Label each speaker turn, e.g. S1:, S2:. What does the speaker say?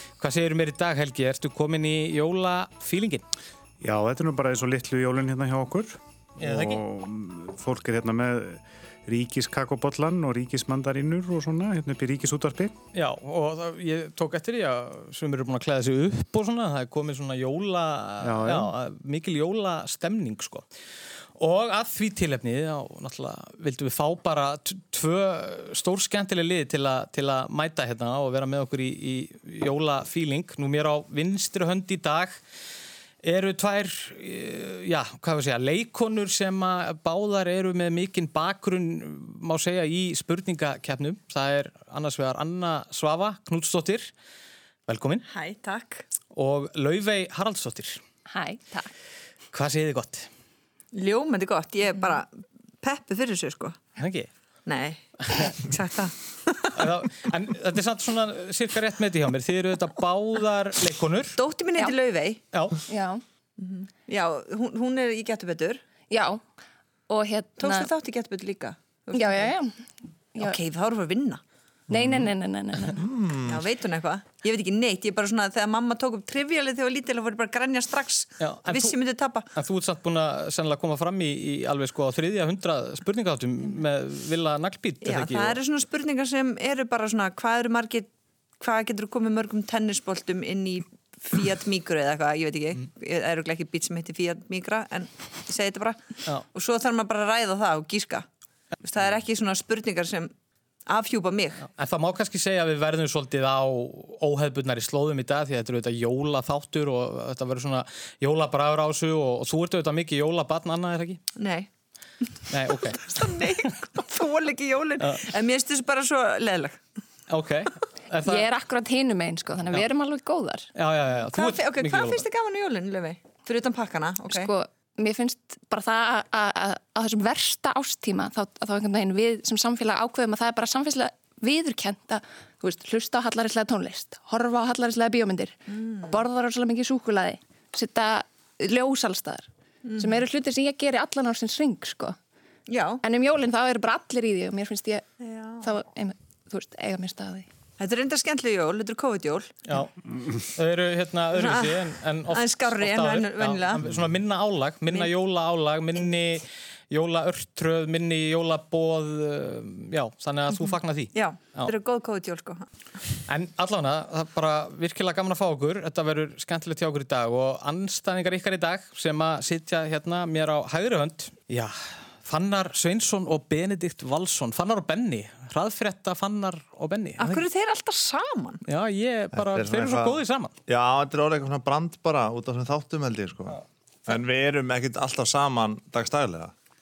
S1: Hvað segir mér í dag Helgi? Ertu komin í jólafílingin?
S2: Já, þetta er nú bara eins og litlu jólinn hérna hjá okkur
S1: Já, það ekki.
S2: og mm, fólk er hérna með ríkiskakobollan og ríkismandarínur og svona, hérna upp í ríkisútarpi
S1: Já, og það, ég tók eftir því að sem eru búin að klæða sig upp og svona, það er komið svona jóla,
S2: Já, já.
S1: mikil jólastemning sko. Og að því tilefni, já, náttúrulega, vildum við fá bara t- tvö stórskemmtileg liði til, a, til að mæta hérna og vera með okkur í, í jólafíling. Nú mér á vinstri hönd í dag eru tvær, eh, já, hvað við segja, leikonur sem að báðar eru með mikinn bakgrunn, má segja, í spurningakeppnum. Það er annars vegar Anna Svava Knútsdóttir, velkomin,
S3: Hæ, takk.
S1: og Laufey Haraldsdóttir.
S4: Hæ, takk.
S1: Hvað segið þið gott?
S3: Ljómandi gott, ég er bara peppu fyrir þessu sko.
S1: Hérna ekki?
S3: Nei, sagt það.
S1: En, þá, en þetta er samt svona cirka rétt með því hjá mér. Þið eru þetta báðar leikonur.
S3: Dóttir minn heiti
S4: Já.
S3: Laufey,
S1: Já,
S4: Já,
S3: já, hún, hún er í Getubetur.
S4: já, og hérna...
S3: Tókstu þátt í Getubetur líka?
S4: Já, já, já. já.
S3: Ok, Mm. þá erum við að vinna.
S4: Nei, nei, nei, nei, nei, nei. nei.
S1: Mm.
S3: Já, veit hún eitthvað? Ég veit ekki neitt, ég er bara svona, þegar mamma tók upp trivialið þegar ég var lítil, þá voru ég bara að grænja strax,
S1: Já, en
S3: vissi
S1: þú-
S3: myndi tappa.
S1: en þú ert samt búin að sennilega koma fram í, í alveg sko á þriðja hundra spurningáttum með vilja naglbít.
S3: Já, það eru svona spurningar sem eru bara svona, hvað eru margir, hvað getur komið mörgum tennisboltum inn í Fiat Micro eða eitthvað, ég veit
S1: Mm.
S3: ekki, það eru ekki bít sem heitir Fiat Micro, en ég segi þetta bara.
S1: Já.
S3: Og svo þarf maður bara að ræða það og gíska. Þú veist, Það er ekki svona spurningar sem afhjúpa mig.
S1: En það má kannski segja að við verðum svolítið á óhefbunari slóðum í dag því að þetta eru auðvitað jólaþáttur og þetta verður svona jólabragur á þessu og, og þú ert auðvitað mikið jólabarn annað, er það ekki?
S3: Nei.
S1: Nei, ok.
S3: Nei, þú er ekki jólinn. En mér finnst þessu bara svo leðileg.
S1: Ok. Er það-
S4: Ég er akkurat hinum einn, sko, þannig að við erum alveg góðar.
S1: Já, já, já. já. Þú
S3: Hvað,
S1: ert
S3: fi-
S1: mikið
S3: ok, hvað
S1: jólabarn.
S3: finnst þið gaman í jólinn, Löfi? Fyrir utan pakkana, ok.
S4: Sko, mér finnst bara það að- að að- á þessum versta ástíma, þá, að þá einhvern veginn við sem samfélag ákveðum að það er bara samfélagslega viðurkent að, þú veist, hlusta á hallarislega tónlist, horfa á hallarislega bíómyndir,
S3: Mm.
S4: borða rosalega mikið súkulaði, setja ljósalstaðar, sem
S3: Mm.
S4: eru hlutir sem ég geri allan ársins ring, sko.
S3: Já.
S4: En um jólinn þá eru bara allir í því og mér finnst ég,
S3: Já.
S4: þá, einmitt, þú veist, eiga mér staði.
S3: Þetta er enda skemmtli jól, þetta er COVID-jól.
S1: Já, þau eru hérna öðruvísi en, en oft,
S3: Aðeins skárri en
S1: oft áður.
S3: venju- venjulega.
S1: Já, en Svona minna álag, minna jóla álag, minni jóla örtröð, minni jólabóð, já, þannig að þú fagnar því.
S3: Mhm. Já, þetta er góð COVID-jól, sko.
S1: En allavega, það er bara virkilega gaman að fá okkur. Þetta verður skemmtilegt hjá okkur í dag og anstæðingar ykkar í dag sem að sitja hérna mér á hægri hönd. Já, Fannar Sveinsson og Benedikt Valsson. Fannar og Benni. Hraðfretta Fannar og Benni.
S3: Akkur eru þeir alltaf saman?
S1: Já, ég bara,
S5: Þetta er
S1: þeir eru
S5: svona
S1: svo
S5: eitthvað-
S1: góðið saman.
S5: Já, þetta er orðið eitthvað svona brand bara út af svona þáttum held ég sko. En við erum ekkert alltaf saman dagstæðilega.